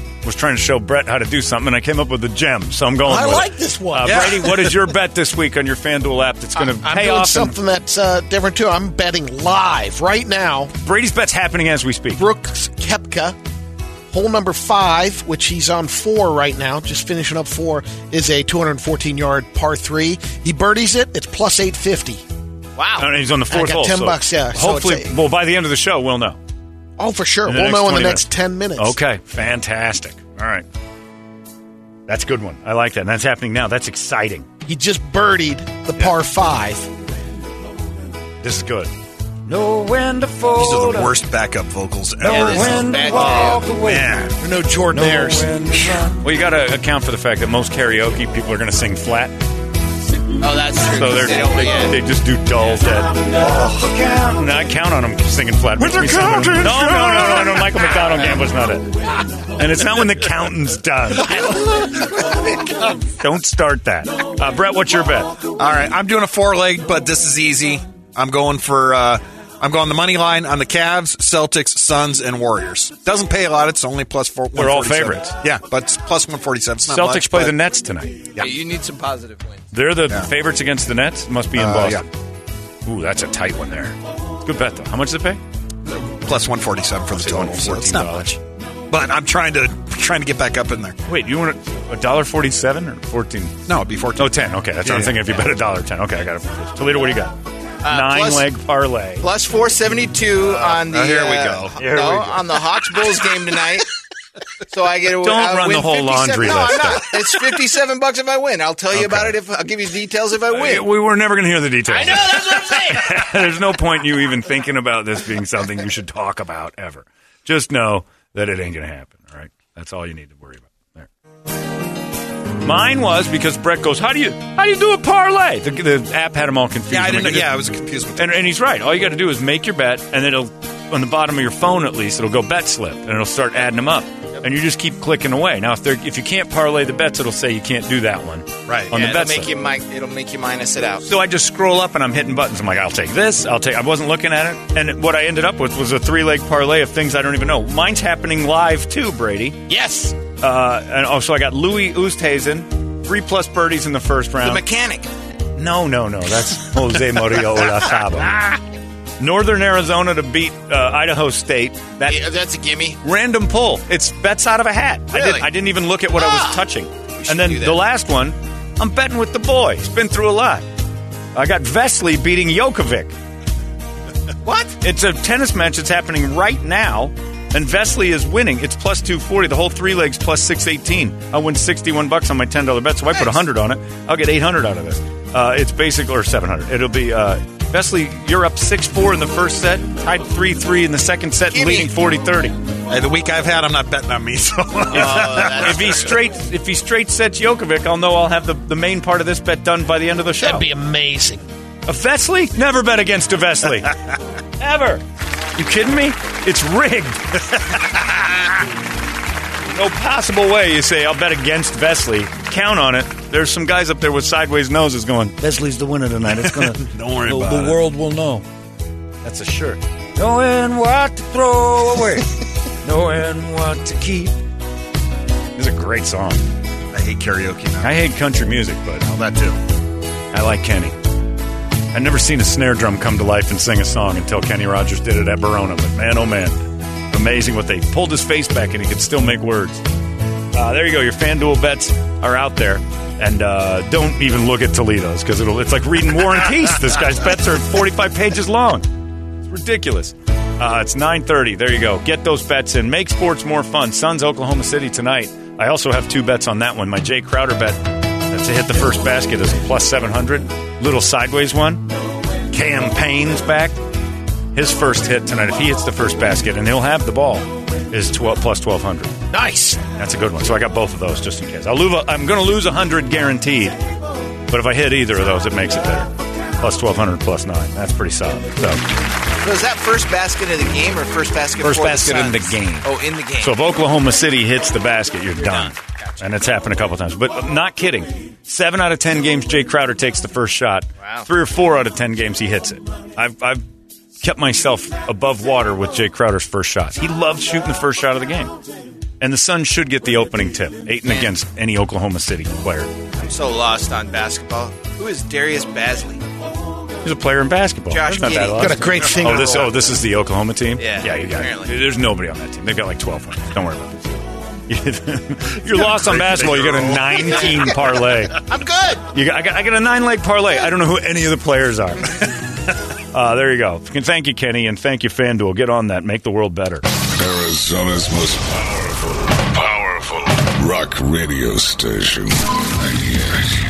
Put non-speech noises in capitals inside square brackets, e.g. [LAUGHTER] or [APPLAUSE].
was trying to show Brett how to do something, and I came up with a gem. So I'm going. I with like it. this one. Uh, Yeah. Brady, what is your bet this week on your FanDuel app that's going to I'm pay doing off? something that's uh, different too. I'm betting live right now. And Brady's bet's happening as we speak. Brooks Kepka, hole number five, which he's on four right now, just finishing up four, is a 214 yard par three. He birdies it. It's plus 850. I don't know, Oh, he's on the fourth got hole. 10 so bucks, yeah, so Hopefully, it's a- well, by the end of the show, we'll know. Oh, for sure. In the we'll next know in the 20 next 10 minutes. Okay, fantastic. All right, that's a good one. I like that. And that's happening now. That's exciting. He just birdied the par five. This is good. No when to fold. These are the worst backup vocals ever. Yeah, this is bad. away. There are no Jordan Airs. Well, you got to account for the fact that most karaoke people are going to sing flat, Oh, that's true. so they're, they don't, they, yeah. they just do dull dead. And I count on them singing flat. When the countdown's no, no, no, no, no. Michael McDonald Gamble's not it, and it's not when the counting's done. Don't start that, uh, Brett. What's your bet? All right, I'm doing a four leg, but this is easy. I'm going for uh, I'm going the money line on the Cavs, Celtics, Suns, and Warriors. Doesn't pay a lot. It's only plus four. They're all 147. favorites. Yeah, but it's plus one forty seven. Celtics play the Nets tonight. Yeah, You need some positive wins. They're the Yeah. favorites against the Nets. Must be in Uh, Boston. Ooh, that's a tight one there. Good bet though. How much does it pay? plus one forty seven for the total. So it's not $114. much. But I'm trying to trying to get back up in there. Wait, you want a dollar forty-seven or fourteen? No, it'd be fourteen. Oh, 10. Okay, that's what I'm Yeah, thinking. If you bet a dollar ten, okay, I got it. Toledo, what do you got? Nine Uh, plus- leg parlay. Plus 472 on the. uh, here we uh, go. oh, Here no, we go. on the Hawks Bulls [LAUGHS] game tonight. So I get to Don't I run win the whole 57 laundry no, list. I'm not. It's 57 bucks if I win. I'll tell you about it Okay. if I'll give you details if I Uh, yeah, win. we were never going to hear the details. I know, that's what I'm saying. [LAUGHS] There's no point you even thinking about this being something you should talk about ever. Just know that it ain't going to happen. All right, that's all you need to worry about. There. Mine was because Brett goes, "How do you how do you do a parlay?" The, the app had them all confused. Yeah, I I'm didn't. like, know- Yeah, I was confused with that. And, and he's right. All you got to do is make your bet, and then it'll on the bottom of your phone at least, it'll go bet slip and it'll start adding them up. And you just keep clicking away. Now, if they're, if you can't parlay the bets, it'll say you can't do that one. Right. On Yeah, the it'll bet make slip. you mi- it'll make you minus it out. So I just scroll up and I'm hitting buttons. I'm like, I'll take this. I'll take. I wasn't looking at it, and what I ended up with was a three leg parlay of things I don't even know. Mine's happening live too, Brady. Yes, Uh, and oh, so I got Louis Oosthuizen, three plus birdies in the first the round. mechanic. no, no, no. That's Jose Maria Olazabal. [LAUGHS] Northern Arizona to beat uh, Idaho State. That Yeah, that's a gimme. random pull. It's bets out of a hat. I, Really? did, I didn't even look at what I Ah. was touching. should And then do that. the last one, I'm betting with the boy. He's been through a lot. I got Vesely beating Jokovic. What? It's a tennis match that's happening right now, and Vesely is winning. It's plus 240. The whole three legs plus 618. I win 61 bucks on my $10 bet, so I put 100 on it. I'll get 800 out of this. Uh, it's basic, or 700. It'll be, uh, Vesely, you're up 6 4 in the first set, tied 3 3 in the second set, and Gimme. leading 40 30. Hey, the week I've had, I'm not betting on me. [LAUGHS] So Uh, [LAUGHS] if he straight if he straight sets Jokovic, I'll know I'll have the, the main part of this bet done by the end of the show. That'd be amazing. a Vesley? Never bet against a [LAUGHS] Vesley. Ever. You kidding me? It's rigged. no possible way you say I'll bet against Vesley. Count on it. There's some guys up there with sideways noses going, Vesley's the winner tonight. It's gonna Don't worry the, about the it. world will know. That's a shirt. Knowing what to throw away. Knowing what to keep. This is a great song. I hate karaoke now. I hate country music, but Well, that too. I like Kenny. I've never seen a snare drum come to life and sing a song until Kenny Rogers did it at Verona. But man, oh man, amazing what they pulled his face back and he could still make words. Uh, there you go. Your FanDuel bets are out there. And uh, don't even look at Toledo's because it'll it's like reading War and Peace. This guy's bets are 45 pages long. It's ridiculous. Uh, it's 9:30. There you go. Get those bets in. Make sports more fun. Suns Oklahoma City tonight. I also have two bets on that one. My Jay Crowder bet that's to hit the first basket is plus 700. Little sideways one. Cam Payne's back. His first hit tonight, if he hits the first basket, and he'll have the ball, is 12, plus 1200. Nice. That's a good one. So I got both of those just in case. I'll lose. A, I'm going to lose 100 guaranteed. But if I hit either of those, it makes it better. Plus 1200, plus 9. That's pretty solid. So, So is that first basket of the game or first basket? First for the basket in the Suns? game. Oh, in the game. so if Oklahoma City hits the basket, you're done. And it's happened a couple times. But I'm not kidding. Seven out of 10 games, Jay Crowder takes the first shot. Wow. Three or four out of 10 games, he hits it. I've, I've kept myself above water with Jay Crowder's first shots. He loves shooting the first shot of the game. And the Suns should get the opening tip, eight and against any Oklahoma City player. I'm so lost on basketball. Who is Darius Basley? He's a player in basketball. Josh That's not Giddey. that lost. Got a great finger Oh, this roll. oh, this is the Oklahoma team. Yeah, yeah, you got it. apparently. There's nobody on that team. They've got like 12 players. Don't worry about [LAUGHS] it. You're lost on basketball. You got a 19 parlay. I'm good. You got, I, got, I got a nine leg parlay. I don't know who any of the players are. uh, there you go. Thank you, Kenny, and thank you, FanDuel. Get on that. Make the world better. Arizona's most powerful, powerful rock radio station. 98